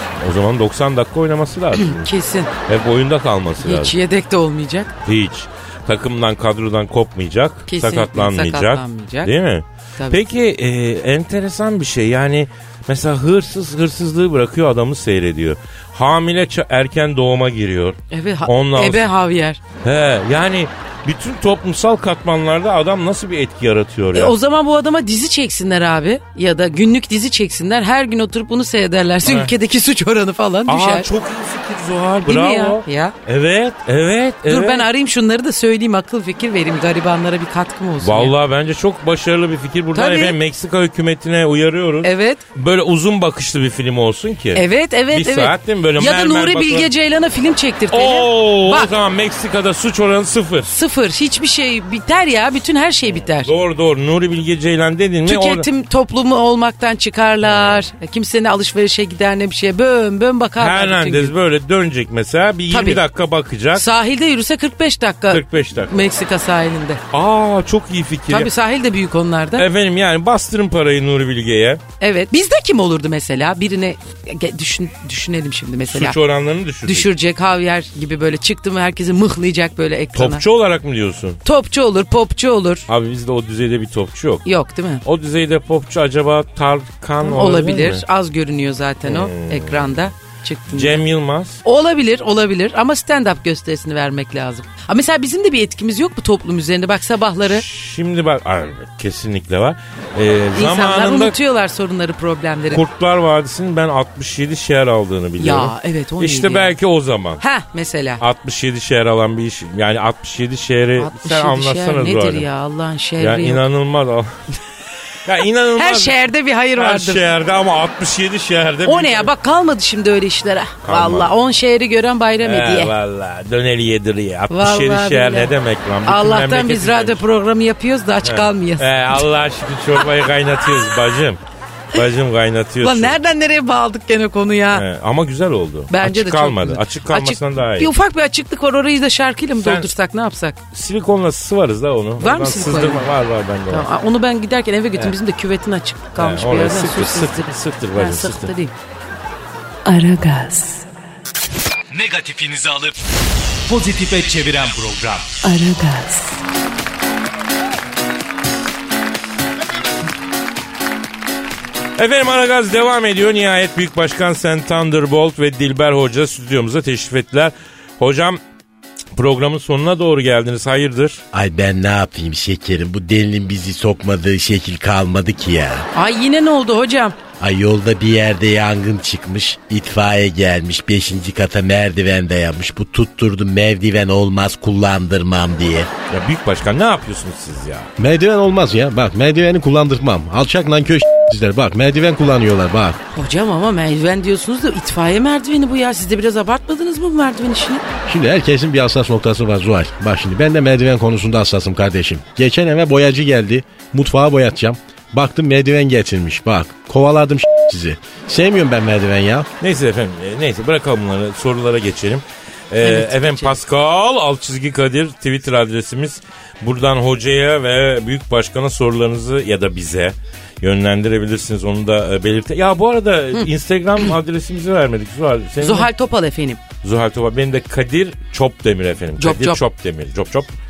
O zaman 90 dakika oynaması lazım. Kesin. Hep oyunda kalması Hiç lazım. yedek de olmayacak. Hiç. Takımdan kadrodan kopmayacak, Kesinlikle sakatlanmayacak, sakatlanmayacak. Değil mi? Tabii. Peki e, enteresan bir şey yani mesela hırsız hırsızlığı bırakıyor adamı seyrediyor. Hamile ça- erken doğuma giriyor. Ebe, ha- Ondan ebe Javier. He yani bütün toplumsal katmanlarda adam nasıl bir etki yaratıyor ya? E, o zaman bu adama dizi çeksinler abi. Ya da günlük dizi çeksinler. Her gün oturup bunu seyrederlerse ülkedeki suç oranı falan düşer. Aa çok iyi fikir Zuhal Değil mi bravo. ya? Ya. Evet evet Dur evet. ben arayayım şunları da söyleyeyim akıl fikir vereyim garibanlara bir katkım olsun. ya. Vallahi bence çok başarılı bir fikir. Buradan Tabii. efendim Meksika hükümetine uyarıyoruz. Evet, Böyle uzun bakışlı bir film olsun ki. evet, evet. Bir evet. saat değil mi? Böyle ya da mermer Nuri bakılan- Bilge Ceylan'a film çektirtelim. Oo, o Bak zaman Meksika'da suç oranı sıfır. sıfır hiçbir şey biter ya bütün her şey biter. Doğru doğru. Nuri Bilge Ceylan dedin mi? orada- Tüketim toplumu olmaktan çıkarlar. E, Kimsenin alışverişe gider ne bir şeye böm böm bakar. Hernandez böyle dönecek mesela. Bir 20 Tabii. dakika bakacak. Sahilde yürüse 45 dakika. 45 dakika. Meksika sahilinde. Aa çok iyi fikir. Tabii sahil de büyük onlarda. Evet. Efendim yani bastırın parayı Nuri Bilge'ye. Bizde kim olurdu mesela? Birine ge- düşün, düşünelim şimdi mesela. Suç oranlarını düşürecek. Düşürecek Havyer gibi böyle çıktı mı herkesi mıhlayacak böyle ekrana. Topçu olarak mı diyorsun? Topçu olur, popçu olur. Abi bizde o düzeyde bir topçu yok. Yok değil mi? O düzeyde popçu acaba Tarkan olabilir, Olabilir. mi? Hmm. Az görünüyor zaten o ekranda. Çıktı. Cem Yılmaz. Olabilir, olabilir ama stand-up gösterisini vermek lazım. Ha mesela bizim de bir etkimiz yok mu toplum üzerinde? Bak sabahları Şimdi bak Ay, kesinlikle var. Ee, insanlar zamanında unutuyorlar sorunları, problemleri. Kurtlar Vadisi'nin ben 67 şehir aldığını biliyorum. Ya, evet, o İşte neydi ya? belki o zaman. ha mesela. 67 şehir alan bir iş. Yani 67 şehri 67 sen şehir anlatsana nedir Zuhal'im. ya Allah'ın şehri Ya yok. inanılmaz. Ya inanılmaz. Her şehirde bir hayır Her vardır. şehirde ama 67 şehirde. O ne ya bak kalmadı şimdi öyle işlere. Valla 10 şehri gören bayram He hediye. valla döneri yediriye. 67 Vallahi şehir billahi. ne demek lan? Bütün Allah'tan memleket biz radyo izlemiş. programı yapıyoruz da aç kalmayız. He Allah şükür çorbayı kaynatıyoruz bacım. Bacım kaynatıyorsun. Lan nereden nereye bağladık gene konu ya. He, ama güzel oldu. Bence açık de çok kalmadı. güzel. Açık kalmasından Açık- daha iyi. Bir ufak bir açıklık var orayı da şarkıyla mı Sen- doldursak ne yapsak? Silikonla sıvarız da onu. Var mı Oradan silikon? sızdırma- Var var bende var. Tamam, a- onu ben giderken eve götürüm. Bizim de küvetin açık kalmış He, bir oraya yerden. sıktır, su sızdırayım. sıktır, sıktır Ha, bacım, sıktır. sıktırayım. Aragaz, Negatifinizi alıp pozitife çeviren program. Aragaz, Efendim Aragaz devam ediyor. Nihayet Büyük Başkan Sen Thunderbolt ve Dilber Hoca stüdyomuza teşrif ettiler. Hocam programın sonuna doğru geldiniz. Hayırdır? Ay ben ne yapayım şekerim bu delinin bizi sokmadığı şekil kalmadı ki ya. Ay yine ne oldu hocam? Ay yolda bir yerde yangın çıkmış. itfaiye gelmiş. Beşinci kata merdiven dayanmış. Bu tutturdu merdiven olmaz kullandırmam diye. Ya Büyük Başkan ne yapıyorsunuz siz ya? Merdiven olmaz ya. Bak merdiveni kullandırmam. Alçak lan köş sizler. Bak merdiven kullanıyorlar bak. Hocam ama merdiven diyorsunuz da itfaiye merdiveni bu ya. Siz de biraz abartmadınız mı bu merdiven işini? Şimdi herkesin bir hassas noktası var Zuhal. Bak şimdi ben de merdiven konusunda hassasım kardeşim. Geçen eve boyacı geldi. Mutfağa boyatacağım. Baktım merdiven getirmiş bak. Kovaladım sizi. Sevmiyorum ben merdiven ya. Neyse efendim e, neyse bırakalım bunları sorulara geçelim. Ee, efendim Pascal alt çizgi Kadir Twitter adresimiz. Buradan hocaya ve büyük başkana sorularınızı ya da bize yönlendirebilirsiniz. Onu da e, belirte. Ya bu arada Instagram adresimizi vermedik Zuhal. Senin Zuhal Topal efendim. Zuhal Topal. Benim de Kadir Çopdemir efendim. Çop, Kadir Çop. Çopdemir. Çop Çop.